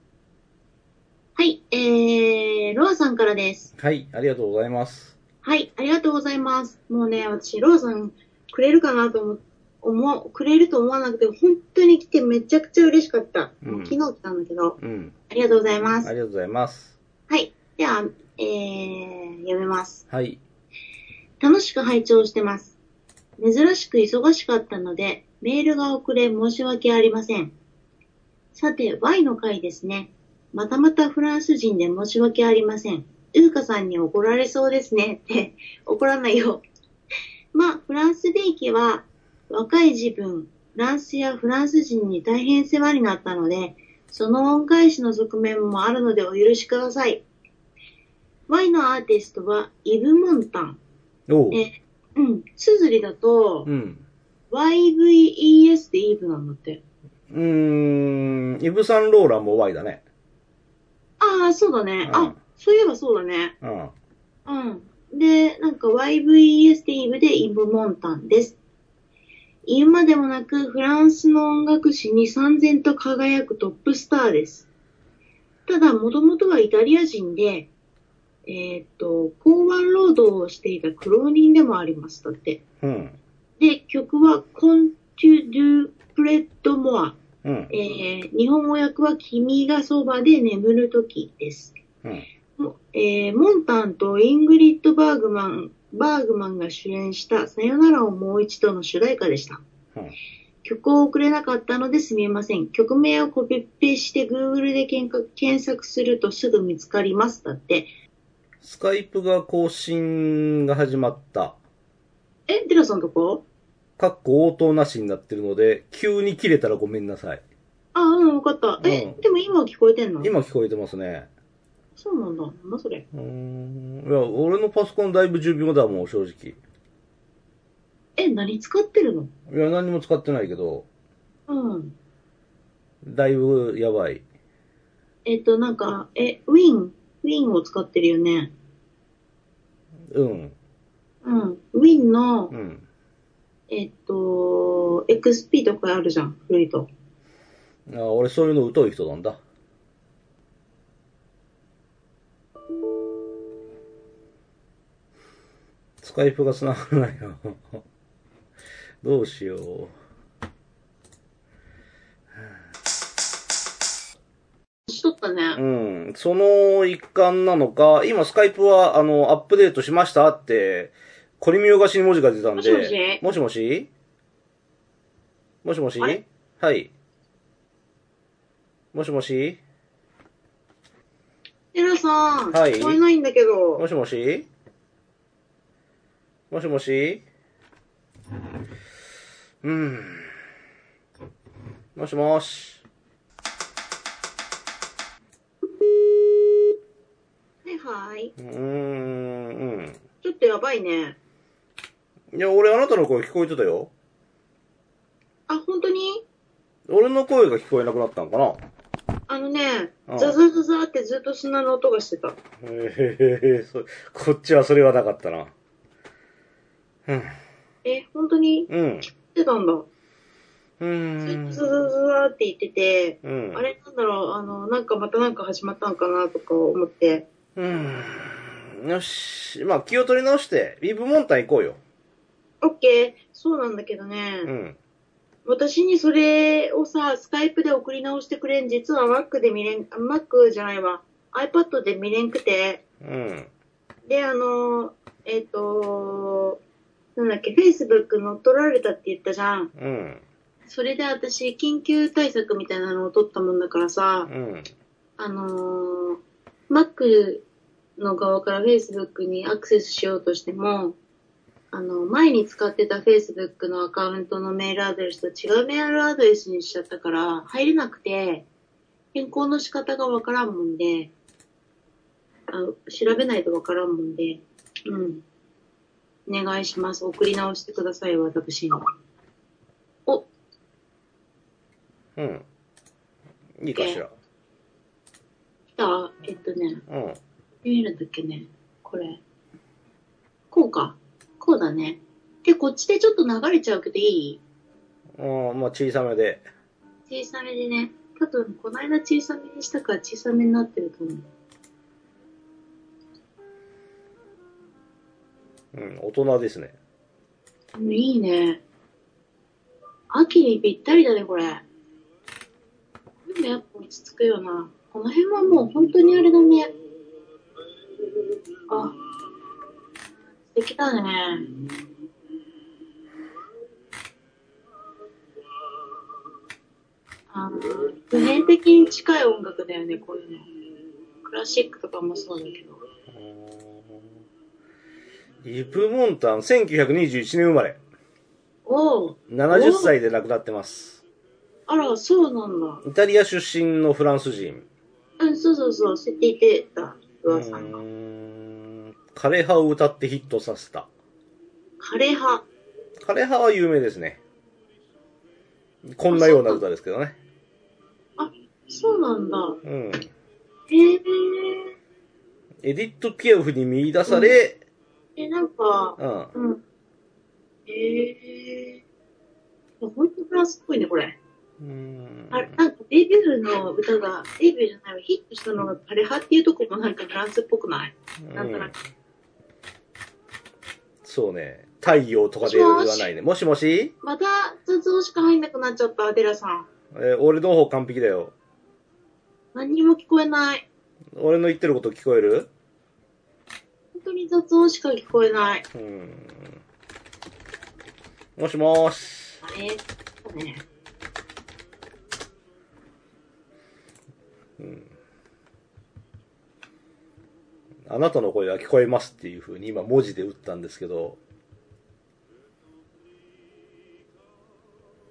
はい、えー、ロアさんからです。はい、ありがとうございます。はい、ありがとうございます。もうね、私、ロアさんくれるかなと思、思う、くれると思わなくて、本当に来てめちゃくちゃ嬉しかった。うん昨日来たんだけど、うん。ありがとうございあまりす。がとうございます。はい、では、えー、読めます。はい。楽しく拝聴してます。珍しく忙しかったので、メールが遅れ申し訳ありません。さて、Y の回ですね。またまたフランス人で申し訳ありません。ウーカさんに怒られそうですね。って、怒らないよ。まあ、フランスで行けば、若い自分、フランスやフランス人に大変世話になったので、その恩返しの側面もあるのでお許しください。Y のアーティストは、イブ・モンタン。おう。え、うん。すずりだとう、ん。 YVES でイーブなんだって。うーん、イブ・サンローランも Y だね。ああ、そうだね。うあん、そういえばそうだね。うん。うん。で、なんか YVES でイーブでイブ・モンタンです。言うまでもなく、フランスの音楽史に三然と輝くトップスターです。ただ、もともとはイタリア人で、えーっと、港湾労働をしていた苦労人でもあります。だって。うん。で、曲は、コンテュ・ドゥ・プレッド・モア。うん。えー日本語訳は君がそばで眠るときです。うん。もえーモンタンとイングリッド・バーグマン、バーグマンが主演したさよならをもう一度の主題歌でした。うん曲を送れなかったのですみません。曲名をコピペして Google で検索検索するとすぐ見つかります。だって。スカイプが更新が始まった。え、デラさんとこかっこ応答なしになってるので、急に切れたらごめんなさい。あ、うん、わかった。え、うんでも今は聞こえてんの今聞こえてますね。そうなんだ。なんだそれ。うーん。いや、俺のパソコンだいぶ寿命だもん、正直。え、何使ってるのいや、何も使ってないけど、うん。だいぶやばい。えっと、なんか、え、ウィン、ウィンを使ってるよね。うん。うん。ウィンのう、ん。えっと、XP とかあるじゃん、古いと。あ俺そういうの疎い人なんだ。スカイプが繋がらないよ。 どうしよう。しとったね。うん。その一環なのか、今スカイプは、あの、アップデートしましたって、コリミオがしに文字が出たんで。もしももししもしもしもしあれはい。もしもしエラさん、はい聞こえないんだけども、しもしもしもしうーん。もしもし。はいはい。うーん、うん。ちょっとやばいね。いや、俺あなたの声聞こえてたよ。あ、本当に俺の声が聞こえなくなったのかなあのねう、んザザザザってずっと砂の音がしてた。へへへへ、そこっちはそれはなかったな。うん。え、本当にうん。してたんだ。うずっとんザ。ザザザって言ってて、うん。あれなんだろう、あの、なんかまたなんか始まったのかなとか思って。うん。よし。まあ、気を取り直して、ウィブモンタン行こうよ。オッケー、そうなんだけどね。うん。私にそれをさ、スカイプで送り直してくれん。実は Mac で見れん、あ Mac じゃないわ。iPad で見れんくて。うん。で、あの、えっ、と、なんだっけ、Facebook 乗っ取られたって言ったじゃん。うん。それで私、緊急対策みたいなのを取ったもんだからさう、ん。あのー、Mac の側から Facebook にアクセスしようとしても、あの、前に使ってた Facebook のアカウントのメールアドレスと違うメールアドレスにしちゃったから、入れなくて、変更の仕方がわからんもんで、あ調べないとわからんもんで、うん。お願いします。送り直してください、私に。お、うん。いいかしら。来たえっとね。うん。見えるんだっけねこれ。こうか。こうだね。で、こっちでちょっと流れちゃうけどいいああ、まあ、小さめで。小さめでね。多分、この間小さめにしたから小さめになってると思う。うん。大人ですね。うんいいね。秋にぴったりだね、これ。でもやっぱ落ち着くよな。この辺はもう本当にあれだね。あ、素敵だね。あの、普遍的に近い音楽だよね、こういうの。クラシックとかもそうだけど。イプモンタン、1921年生まれ。おう、 70歳で亡くなってます。あら、そうなんだ。イタリア出身のフランス人。うん、そうそうそう、そうやって言ってた、噂うが。ーん枯れ葉を歌ってヒットさせた。枯れ葉。枯れ葉は有名ですね。こんなような歌ですけどね。そうなんだ。うん。へえ。エディット・ピアフに見出され、え、なんか、うん。うん。へえ。ほんとフランスっぽいね、これ。うんあれ、なんかデビューの歌が、デビューじゃないわ、ヒットしたのが枯れ葉っていうとこもなんかフランスっぽくないなんとなくそうね。太陽とかではないね。もしもしまた、雑音しか入んなくなっちゃった、アデラさん。えー俺の方完璧だよ。何にも聞こえない。俺の言ってること聞こえる本当に雑音しか聞こえない。うん。もしもし。あれだね。あなたの声が聞こえますっていう風に今文字で打ったんですけど、